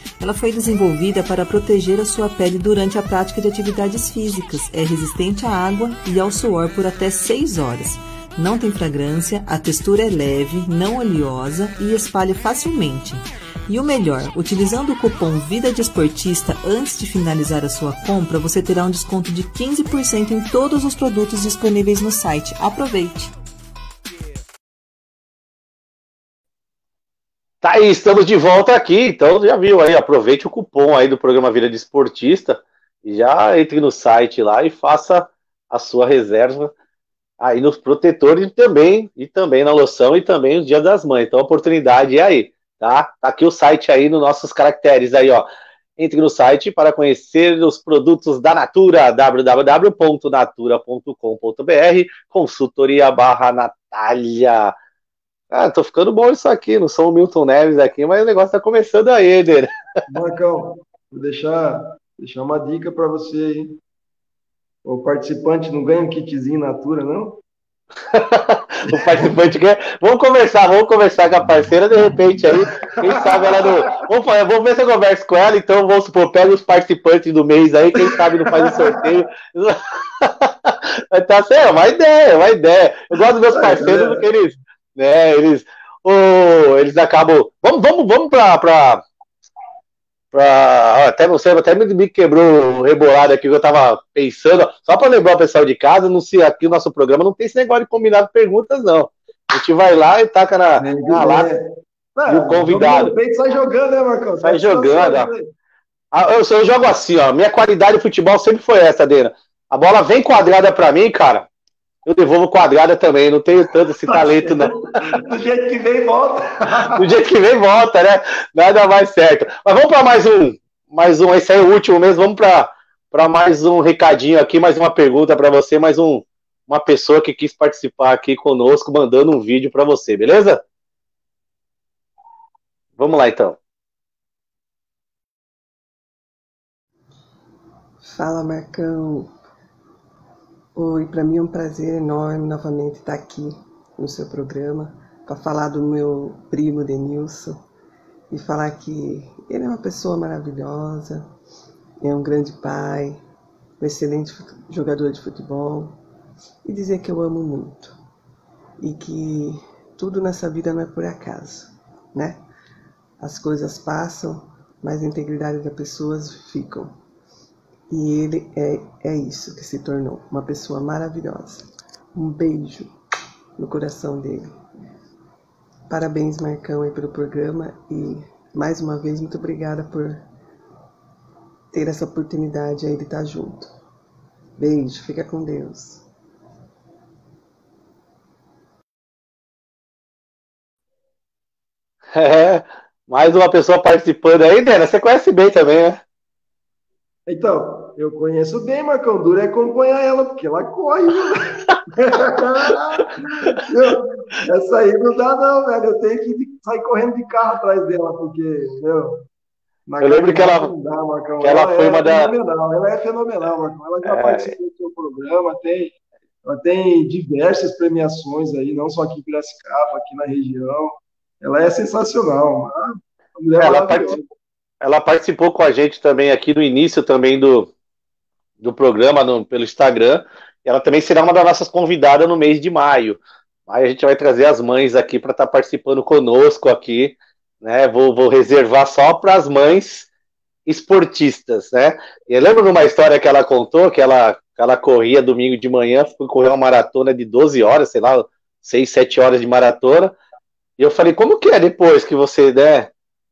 Ela foi desenvolvida para proteger a sua pele durante a prática de atividades físicas. É resistente à água e ao suor por até 6 horas não tem fragrância, a textura é leve, não oleosa e espalha facilmente. E o melhor, utilizando o cupom Vida de Esportista antes de finalizar a sua compra, você terá um desconto de 15% em todos os produtos disponíveis no site. Aproveite! Tá aí, estamos de volta aqui, então já viu aí, aproveite o cupom aí do programa Vida de Esportista e já entre no site lá e faça a sua reserva aí nos protetores também, e também na loção e também os Dias das Mães. Então a oportunidade é aí, tá? Tá aqui o site aí nos nossos caracteres aí, ó. Entre no site para conhecer os produtos da Natura, www.natura.com.br, consultoria barra Natália. Ah, tô ficando bom isso aqui, não sou o Milton Neves aqui, mas o negócio tá começando aí, Eder. Marcão, vou deixar, deixar uma dica para você aí o participante não ganha um kitzinho Natura, não? o participante quer. Vamos conversar, vamos conversar com a parceira, de repente aí, quem sabe ela não. Vamos, vamos ver se eu converso com ela, então vamos supor, pega os participantes do mês aí, quem sabe não faz o sorteio. tá certo, é uma ideia, uma ideia. Eu gosto dos meus parceiros porque eles, né, eles, oh, eles acabam. Vamos, vamos, vamos para pra Pra, até sei, até me quebrou o rebolado aqui que eu tava pensando. Só para lembrar o pessoal de casa, não se aqui o nosso programa não tem esse negócio de combinar perguntas, não. A gente vai lá e taca na, na lata o convidado. Peito, sai jogando, né, Marcão? Sai, jogando. Ah, eu, eu jogo assim, ó. Minha qualidade de futebol sempre foi essa, Dena. A bola vem quadrada para mim, cara eu devolvo quadrada também, não tenho tanto esse talento, não. Do jeito que vem, volta. Do jeito que vem, volta, né? Nada mais certo. Mas vamos para mais um, mais um, esse aí é o último mesmo. Vamos para mais um recadinho aqui, mais uma pergunta para você, mais um, uma pessoa que quis participar aqui conosco, mandando um vídeo para você, beleza? Vamos lá então. Fala Marcão. Oi, para mim é um prazer enorme novamente estar aqui no seu programa para falar do meu primo Denilson e falar que ele é uma pessoa maravilhosa, é um grande pai, um excelente jogador de futebol e dizer que eu amo muito e que tudo nessa vida não é por acaso, né? As coisas passam, mas a integridade das pessoas ficam. E ele é, é isso que se tornou, uma pessoa maravilhosa. Um beijo no coração dele. Parabéns, Marcão, aí pelo programa e mais uma vez muito obrigada por ter essa oportunidade aí de estar junto. Beijo, fica com Deus. É, mais uma pessoa participando aí, Dena. Você conhece bem também, né? Então, eu conheço bem, Marcão. Duro é acompanhar ela, porque ela corre. Essa aí não dá, não, velho. Eu tenho que sair correndo de carro atrás dela, porque, meu. Eu lembro que ela, dá, Marcão. que ela, ela foi é uma da. Ela é fenomenal, Marcão. Ela já é... participou do seu programa, tem, ela tem diversas premiações aí, não só aqui em Piracicaba, aqui na região. Ela é sensacional. Uma mulher ela participou ela participou com a gente também aqui no início também do, do programa no, pelo Instagram. Ela também será uma das nossas convidadas no mês de maio. Aí a gente vai trazer as mães aqui para estar tá participando conosco aqui. Né? Vou, vou reservar só para as mães esportistas, né? Eu lembro de uma história que ela contou, que ela, ela corria domingo de manhã, foi correr uma maratona de 12 horas, sei lá, 6, 7 horas de maratona. E eu falei, como que é depois que você, né,